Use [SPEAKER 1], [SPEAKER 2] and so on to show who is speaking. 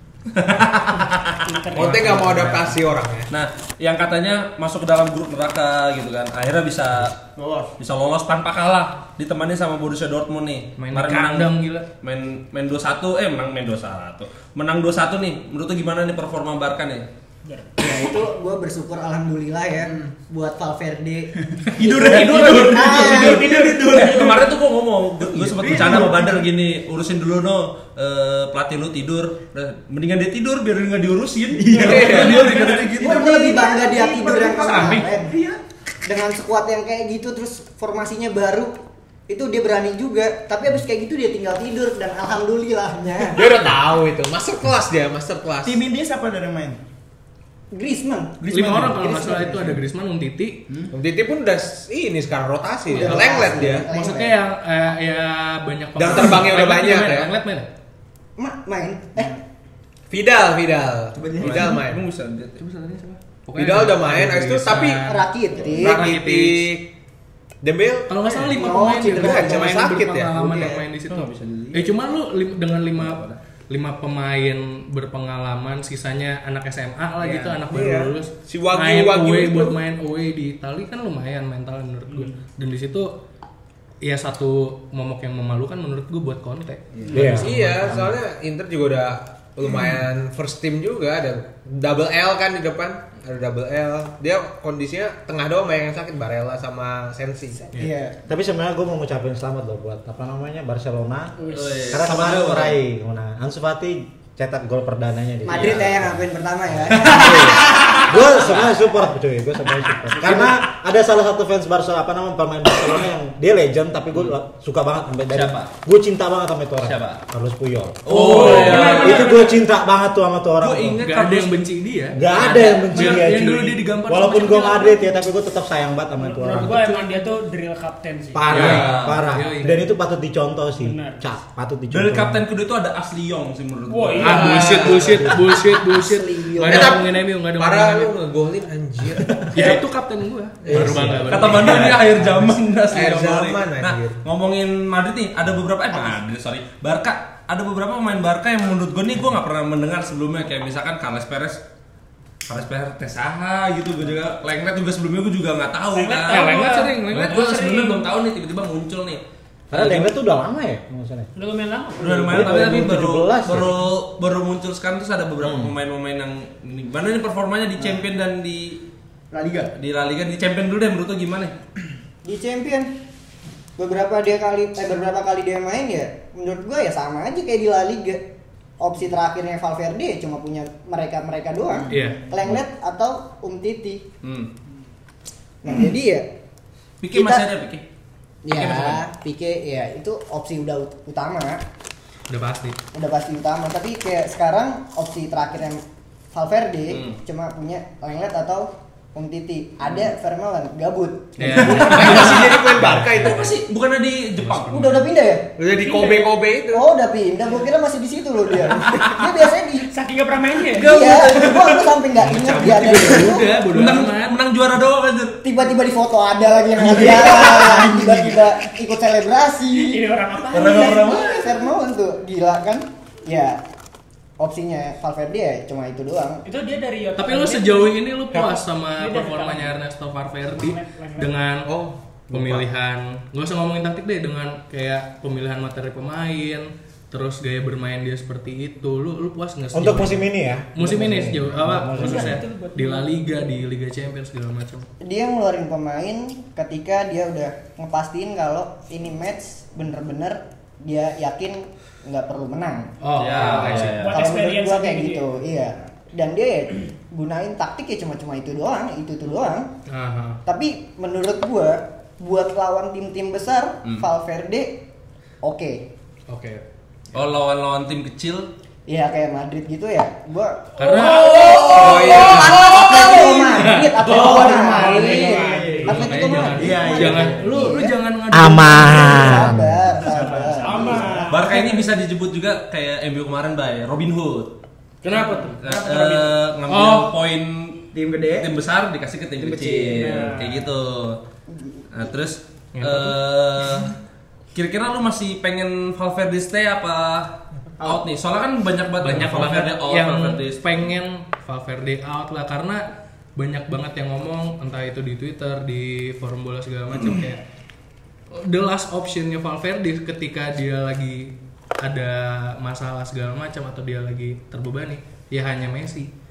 [SPEAKER 1] Conte nggak mau adaptasi ya. orangnya.
[SPEAKER 2] Nah, yang katanya masuk ke dalam grup neraka gitu kan. Akhirnya bisa
[SPEAKER 3] Lolos.
[SPEAKER 2] bisa lolos tanpa kalah ditemani sama Borussia Dortmund nih.
[SPEAKER 4] Main
[SPEAKER 2] Kemarin
[SPEAKER 4] di kandang, gila.
[SPEAKER 2] Main main 2-1 eh menang main 2-1. Menang 2-1 nih. Menurut lu gimana nih performa Barca nih?
[SPEAKER 5] Ya itu gue bersyukur alhamdulillah ya
[SPEAKER 3] Hmm.
[SPEAKER 5] buat Valverde.
[SPEAKER 3] Tidur Ah,
[SPEAKER 2] tidur tidur tidur Iya.
[SPEAKER 3] tidur tidur.
[SPEAKER 2] Eh, kemarin tuh gua ngomong gue sempet bercanda sama Bandar gini urusin dulu no eh, pelatih lu tidur Nah, mendingan dia tidur biar dia nggak diurusin iya dia dikatakan gitu
[SPEAKER 5] Gue lebih bangga dia tidur yang
[SPEAKER 4] Samping.
[SPEAKER 5] kemarin. Iya. Dengan skuad yang kayak gitu terus formasinya baru itu dia berani juga tapi abis kayak gitu dia tinggal tidur dan alhamdulillahnya
[SPEAKER 1] Dia udah tahu itu, master class dia, master class.
[SPEAKER 3] Tim ini siapa dari yang main?
[SPEAKER 5] Griezmann
[SPEAKER 1] ya?
[SPEAKER 4] lima orang kalau nggak salah itu ada Griezmann, Umtiti,
[SPEAKER 1] Hmm. Titi pun udah s- ini sekarang rotasi,
[SPEAKER 5] Udah
[SPEAKER 1] udah lenglet
[SPEAKER 5] rotasi.
[SPEAKER 1] dia.
[SPEAKER 4] maksudnya yang eh, ya banyak
[SPEAKER 1] Dan Iya, terbangnya udah
[SPEAKER 4] Lenglet
[SPEAKER 1] banyak
[SPEAKER 4] main,
[SPEAKER 1] ya.
[SPEAKER 4] Lenglet main.
[SPEAKER 5] Ma- main eh
[SPEAKER 1] Vidal, Vidal.
[SPEAKER 3] Coba dia-
[SPEAKER 1] Vidal main.
[SPEAKER 2] Emang bisa lihat ya?
[SPEAKER 4] Coba salah siapa?
[SPEAKER 1] Vidal udah main, abis itu
[SPEAKER 4] Griezmann.
[SPEAKER 1] tapi
[SPEAKER 4] Iya.
[SPEAKER 5] Rakitic
[SPEAKER 1] Rakitic, Dembele,
[SPEAKER 4] kalau nggak salah lima
[SPEAKER 5] Oh,
[SPEAKER 4] pemain
[SPEAKER 5] cedera.
[SPEAKER 4] ya,
[SPEAKER 1] Cuma
[SPEAKER 4] pemain
[SPEAKER 1] sakit ya?
[SPEAKER 4] berpengalaman
[SPEAKER 1] Iya.
[SPEAKER 4] yang main di situ.
[SPEAKER 2] Nggak bisa dilihat.
[SPEAKER 4] Eh cuman lu lim- dengan lima lima pemain berpengalaman sisanya anak SMA lah
[SPEAKER 1] Iya.
[SPEAKER 4] gitu anak
[SPEAKER 1] Iya.
[SPEAKER 4] baru lulus
[SPEAKER 1] Si Wagyu-
[SPEAKER 4] main
[SPEAKER 1] Wagyu
[SPEAKER 4] away
[SPEAKER 1] itu.
[SPEAKER 4] buat main away di Itali kan lumayan mental menurut gue dan di situ ya satu momok yang memalukan menurut gue buat konten
[SPEAKER 6] Iya.
[SPEAKER 1] Iya, soalnya Inter juga udah lumayan first team juga ada double L kan di depan ada double L dia kondisinya tengah doang banyak yang sakit Barella sama Sensi
[SPEAKER 3] Iya.
[SPEAKER 6] Tapi sebenarnya gue mau ngucapin selamat loh buat apa namanya Barcelona.
[SPEAKER 2] Wih.
[SPEAKER 6] Karena
[SPEAKER 2] Sama
[SPEAKER 6] kemarin
[SPEAKER 2] juga.
[SPEAKER 6] meraih kemenangan. Ansu Fati cetak gol perdananya di
[SPEAKER 5] Madrid ya yang ngakuin pertama ya
[SPEAKER 6] gue sebenarnya support cuy gue sebenarnya support karena ada salah satu fans Barcelona apa namanya pemain Barcelona yang dia legend tapi gue suka banget sampai dari
[SPEAKER 2] Siapa?
[SPEAKER 6] gue cinta banget sama itu orang
[SPEAKER 2] Siapa?
[SPEAKER 6] Carlos Puyol
[SPEAKER 2] oh iya
[SPEAKER 6] itu gue cinta banget tuh sama tuh orang
[SPEAKER 2] gue
[SPEAKER 6] tuh.
[SPEAKER 2] inget
[SPEAKER 4] nggak ada yang benci dia
[SPEAKER 6] Gak ada yang benci
[SPEAKER 4] Yang-
[SPEAKER 6] dia
[SPEAKER 4] yang
[SPEAKER 6] cuy.
[SPEAKER 4] dulu dia digampar sama
[SPEAKER 6] walaupun
[SPEAKER 4] siapa
[SPEAKER 6] gue
[SPEAKER 4] dia
[SPEAKER 6] Madrid ya tapi gue tetap sayang banget sama itu orang
[SPEAKER 7] Menurut gua emang dia tuh drill kapten sih.
[SPEAKER 6] parah
[SPEAKER 2] Iya,
[SPEAKER 6] parah
[SPEAKER 4] iya, iya.
[SPEAKER 6] dan itu patut dicontoh sih
[SPEAKER 7] Benar.
[SPEAKER 6] cak patut dicontoh
[SPEAKER 2] dari kapten kuda itu ada Asli Yong sih menurut gue
[SPEAKER 1] Oh,
[SPEAKER 7] Wah, iya.
[SPEAKER 4] ah bullshit bullshit bullshit bullshit
[SPEAKER 5] Asli,
[SPEAKER 4] nggak
[SPEAKER 1] Eh,
[SPEAKER 4] ada
[SPEAKER 1] tapi- Iya.
[SPEAKER 4] ngomongin MU nggak ada
[SPEAKER 1] parah
[SPEAKER 4] ngomongin
[SPEAKER 1] lu
[SPEAKER 4] MU.
[SPEAKER 1] ngegolin anjir
[SPEAKER 4] ya itu kapten gua
[SPEAKER 1] Iya.
[SPEAKER 4] baru bangga baru
[SPEAKER 2] Kata
[SPEAKER 4] bangga.
[SPEAKER 2] Bandar dia akhir zaman asli
[SPEAKER 1] Akhir
[SPEAKER 2] Yong balik.
[SPEAKER 1] zaman,
[SPEAKER 2] Nah,
[SPEAKER 1] anjir.
[SPEAKER 2] ngomongin Madrid nih, ada beberapa eh Madrid sorry, Barca ada beberapa pemain Barca yang menurut gue nih gue nggak pernah mendengar sebelumnya kayak misalkan Carles Perez Carles Perez Tesaha gitu gue juga Lenglet juga sebelumnya gue juga nggak tahu
[SPEAKER 7] Lenglet
[SPEAKER 2] kan
[SPEAKER 7] tahu.
[SPEAKER 4] Eh, lenglet sering lenglet
[SPEAKER 2] gue
[SPEAKER 4] gua sering
[SPEAKER 2] sebelumnya belum tahu nih tiba-tiba muncul nih
[SPEAKER 6] karena Lenglet tuh udah lama ya nggak salah ya?
[SPEAKER 7] Udah lumayan lama.
[SPEAKER 2] udah lumayan tapi tapi baru
[SPEAKER 6] 2017 ya?
[SPEAKER 2] baru baru muncul sekarang terus ada beberapa pemain-pemain yang ini. gimana nih performanya di Champion dan di
[SPEAKER 3] La Liga.
[SPEAKER 2] di La Liga di Champion dulu deh menurut lo gimana?
[SPEAKER 5] di champion beberapa dia kali eh, beberapa kali dia main ya menurut gua ya sama aja kayak di La Liga opsi terakhirnya Valverde ya cuma punya mereka mereka doang
[SPEAKER 4] Iya.
[SPEAKER 5] Lenglet atau Umtiti
[SPEAKER 2] Hmm.
[SPEAKER 5] nah
[SPEAKER 4] Hmm.
[SPEAKER 5] jadi ya
[SPEAKER 2] Pikir
[SPEAKER 5] Kita-
[SPEAKER 2] masih ada pikir.
[SPEAKER 5] ya
[SPEAKER 2] Pique
[SPEAKER 4] kan?
[SPEAKER 2] masuk
[SPEAKER 5] Pique ya itu opsi udah ut- utama
[SPEAKER 4] udah pasti
[SPEAKER 5] udah pasti utama tapi kayak sekarang opsi terakhirnya Valverde
[SPEAKER 2] Hmm.
[SPEAKER 5] cuma punya Lenglet atau Umtiti ada Vermaelen gabut
[SPEAKER 4] Iya.
[SPEAKER 1] masih jadi pemain Barca itu
[SPEAKER 2] Apa sih? Bukannya di Jepang?
[SPEAKER 5] udah udah pindah ya
[SPEAKER 1] udah
[SPEAKER 4] Iya.
[SPEAKER 1] di Kobe Kobe itu
[SPEAKER 5] Oh udah pindah, gue kira masih di situ loh dia. dia biasanya di
[SPEAKER 7] Saking gak pernah mainnya.
[SPEAKER 5] Iya, gue gue sampai nggak ingat dia ada di situ.
[SPEAKER 4] udah bodo
[SPEAKER 2] menang,
[SPEAKER 4] amat
[SPEAKER 2] menang juara doang anjir.
[SPEAKER 5] Tiba-tiba di foto ada lagi yang nggak jalan, tiba-tiba ikut selebrasi.
[SPEAKER 7] Ini orang apa?
[SPEAKER 5] Orang-orang Vermaelen tuh gila kan? Ya opsinya Valverde ya cuma itu doang.
[SPEAKER 7] Itu dia dari
[SPEAKER 4] tapi lu sejauh ini lu puas
[SPEAKER 7] Dia
[SPEAKER 4] sama
[SPEAKER 7] Iya, dari Iya,
[SPEAKER 4] performanya
[SPEAKER 7] Thailand.
[SPEAKER 4] Ernesto Valverde
[SPEAKER 7] Lenglet, lenglet.
[SPEAKER 4] dengan oh pemilihan nggak usah ngomongin taktik deh dengan kayak pemilihan materi pemain terus gaya bermain dia seperti itu lu lu puas nggak sejauh
[SPEAKER 6] untuk musim ini ya
[SPEAKER 4] musim ini sejauh apa
[SPEAKER 6] Musim
[SPEAKER 4] khususnya
[SPEAKER 7] ini. Itu buat-
[SPEAKER 4] di La Liga di Liga Champions segala macam
[SPEAKER 5] Dia ngeluarin pemain ketika dia udah ngepastiin kalau ini match bener-bener dia yakin nggak perlu menang.
[SPEAKER 4] oh
[SPEAKER 2] Ya,
[SPEAKER 4] oke,
[SPEAKER 2] ya,
[SPEAKER 4] sih.
[SPEAKER 2] ya.
[SPEAKER 7] Buat
[SPEAKER 5] kalau menurut
[SPEAKER 7] experience
[SPEAKER 5] gua
[SPEAKER 7] aja
[SPEAKER 5] kayak
[SPEAKER 7] gitu
[SPEAKER 5] gitu, iya dan dia ya gunain taktik ya cuma cuma itu doang itu itu doang
[SPEAKER 4] Aha.
[SPEAKER 5] tapi menurut gua buat lawan tim-tim besar
[SPEAKER 2] Hmm.
[SPEAKER 5] Valverde oke
[SPEAKER 4] oke
[SPEAKER 2] Oh lawan-lawan tim kecil.
[SPEAKER 5] ya kayak Madrid gitu ya gua
[SPEAKER 4] karena
[SPEAKER 1] oh iya
[SPEAKER 5] Atletico Madrid Atletico
[SPEAKER 7] Oh,
[SPEAKER 5] Madrid
[SPEAKER 4] iya.
[SPEAKER 7] Madrid.
[SPEAKER 5] Atletico
[SPEAKER 4] Makanya
[SPEAKER 5] Madrid
[SPEAKER 4] jangan, Iya, jangan lu lu jangan ngadu
[SPEAKER 6] aman
[SPEAKER 5] sabar sabar
[SPEAKER 7] Sama.
[SPEAKER 2] Barca ini bisa disebut juga kayak MU kemarin by Robin Hood.
[SPEAKER 4] kenapa tuh
[SPEAKER 2] Eh, eh, ngambil
[SPEAKER 4] Oh.
[SPEAKER 2] poin
[SPEAKER 3] Tim gede.
[SPEAKER 2] tim besar dikasih ke tim,
[SPEAKER 3] Tim
[SPEAKER 2] kecil.
[SPEAKER 3] kecil.
[SPEAKER 2] Kayak gitu. Nah, terus
[SPEAKER 4] Ya,
[SPEAKER 2] eh kira-kira lu masih pengen Valverde stay apa out nih? Soalnya kan banyak banget
[SPEAKER 4] banyak banget
[SPEAKER 2] Valverde out,
[SPEAKER 4] yang
[SPEAKER 2] Valverde stay.
[SPEAKER 4] pengen Valverde out lah karena banyak banget yang ngomong entah itu di Twitter di forum bola segala macam kayak the last optionnya Valverde ketika dia lagi ada masalah segala macam atau dia lagi terbebani ya hanya Messi